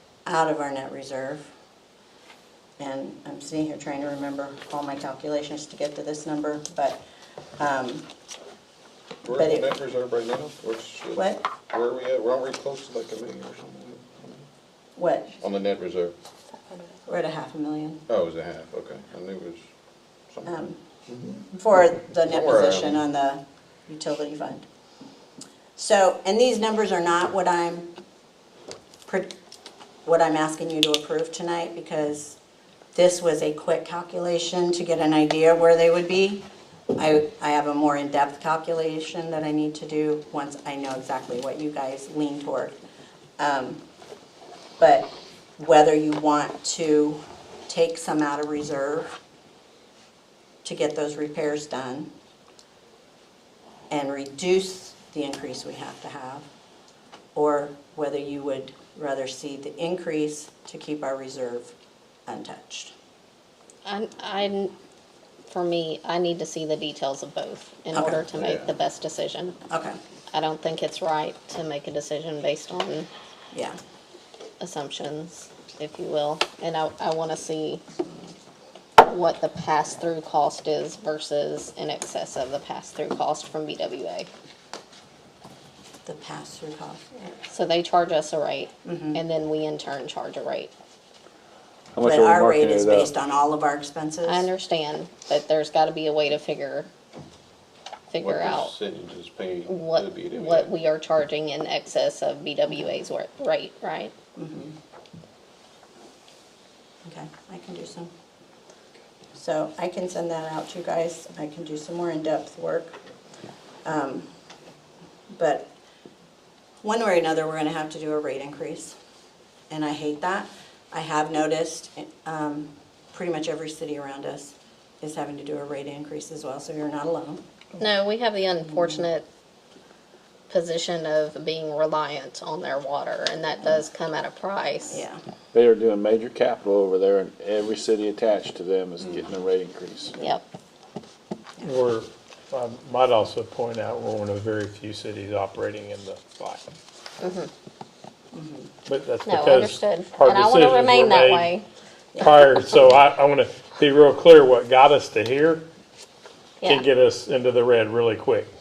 out of our net reserve. And I'm sitting here trying to remember all my calculations to get to this number, but, um, Where But are the it- net reserve right now? What's- What? Where are we at? We're already close to like a million or something. what, On the net reserve? we're at a half a million Oh, it was a half, okay. I knew it um, was something. for the net Somewhere around. position on the utility fund. So, and these numbers are not what I'm, pre- what I'm asking you to approve tonight because this was a quick calculation to get an idea where they would be. I, I have a more in-depth calculation that I need to do once I know exactly what you guys lean toward. Um, But whether you want to take some out of reserve to get those repairs done and reduce the increase we have to have, or whether you would rather see the increase to keep our reserve untouched. I'm, I'm, for me, I need to see the details of both in Okay. order to Oh, Yeah. make the best decision. Okay, I don't think it's right to make a decision based on yeah, assumptions, if you will. And I, I wanna see what the pass-through cost is versus in excess of the pass-through cost from BWA. the pass-through cost. So they charge us a rate, Mm-hmm. and then we in turn charge a rate. How much But are we our rate marking is it based at? on all of our expenses. I understand, but there's gotta be a way to figure, figure out. What percentage is paid? to what, the BWA? what we are charging in excess of BWA's wor- rate, right? Okay, I can do some. So I can send that out to you guys. I can do some more in-depth work. Um, But one way or another, we're gonna have to do a rate increase. And I hate that. I have noticed, um, pretty much every city around us is having to do a rate increase as well, so you're not alone. No, we have the unfortunate position of being reliant on their water, and that does come at a price. Yeah, They are doing major capital over there and every city attached to them is getting a rate increase. Yep, We're, I um, might also point out, we're one of the very few cities operating in the black. But that's Mm-hmm. no, because understood. our And I want to decisions were remain that made way. prior, so I, I want to be real clear, what got us to here can Yeah, get us into the red really quick.